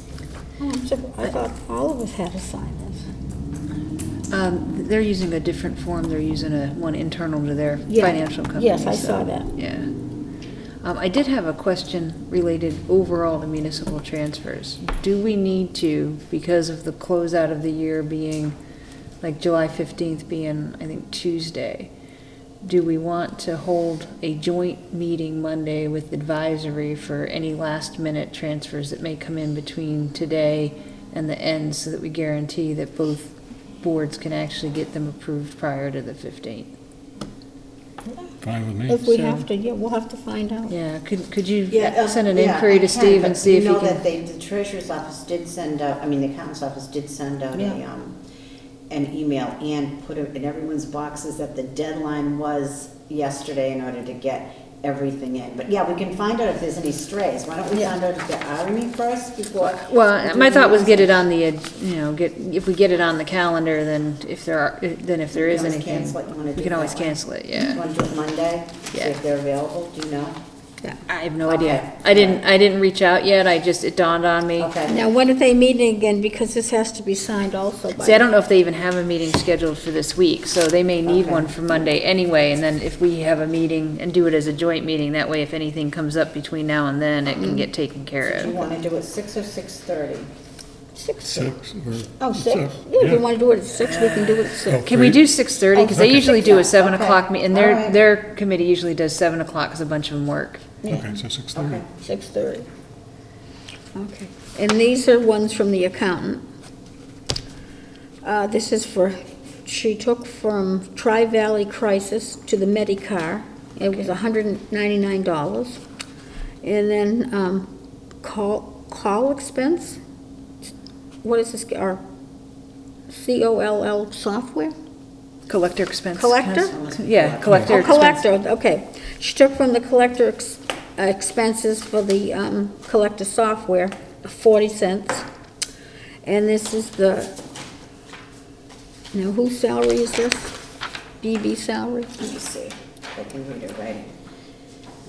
Oh, I'm sur- I thought all of us had to sign this. Um, they're using a different form, they're using a, one internal to their Yeah. financial company. Yes, I so, saw that. Yeah. Um, I did have a question related overall to municipal transfers. Do we need to, because of the closeout of the year being, like July fifteenth being, I think, Tuesday, do we want to hold a joint meeting Monday with advisory for any last minute transfers that may come in between today and the end so that we guarantee that both boards can actually get them approved prior to the fifteenth? Fine with me. If we have to, yeah, we'll have to find out. Yeah, could, could you Yeah, send an uh, yeah, inquiry I to can, Steve and but see if he You know can? that they, the treasurer's office did send out, I mean, the accountant's office did send out a, Yeah. um, an email and put it in everyone's boxes that the deadline was yesterday in order to get everything in. But yeah, we can find out if there's any strays. Why don't we find out if there are any first before? Well, my thought was get it on the, uh, you know, get, if we get it on the calendar, then if there are, then if there You is always anything. cancel it. You wanna We do can it always that way. cancel it, You yeah. want to do it Monday? See Yeah. if they're available, do you know? I have no idea. I didn't, I didn't reach out yet, I just, it dawned on me. Okay. Now, when are they meeting again? Because this has to be signed also by. See, I don't know if they even have a meeting scheduled for this week, so they may need Okay. one for Monday anyway, and then if we have a meeting and do it as a joint meeting, that way if anything comes up between now and then, it can get taken care Do you of. want to do it six or six-thirty? Six. Six or. Oh, six? Yeah, if you want to do it at six, we can do it at Oh, six. Can we three. do six thirty? Because they Okay. usually do a seven Okay. o'clock, me- and All their, right. their committee usually does seven o'clock, because a bunch of them work. Okay, so six thirty. Okay. Six thirty. Okay. And these are ones from the accountant. Uh, this is for, she took from Tri-Valley Crisis to the Medicare. It was hundred and ninety-nine dollars. And then, um, call, call expense? What is this, our C-O-L-L software? Collector expense. Collector? Yeah, collector Oh, expense. collector, okay. She took from the collector ex- uh, expenses for the um, collector software, 40 cents. And this is the, now whose salary is this? BB salary? Let me see if I can read it right.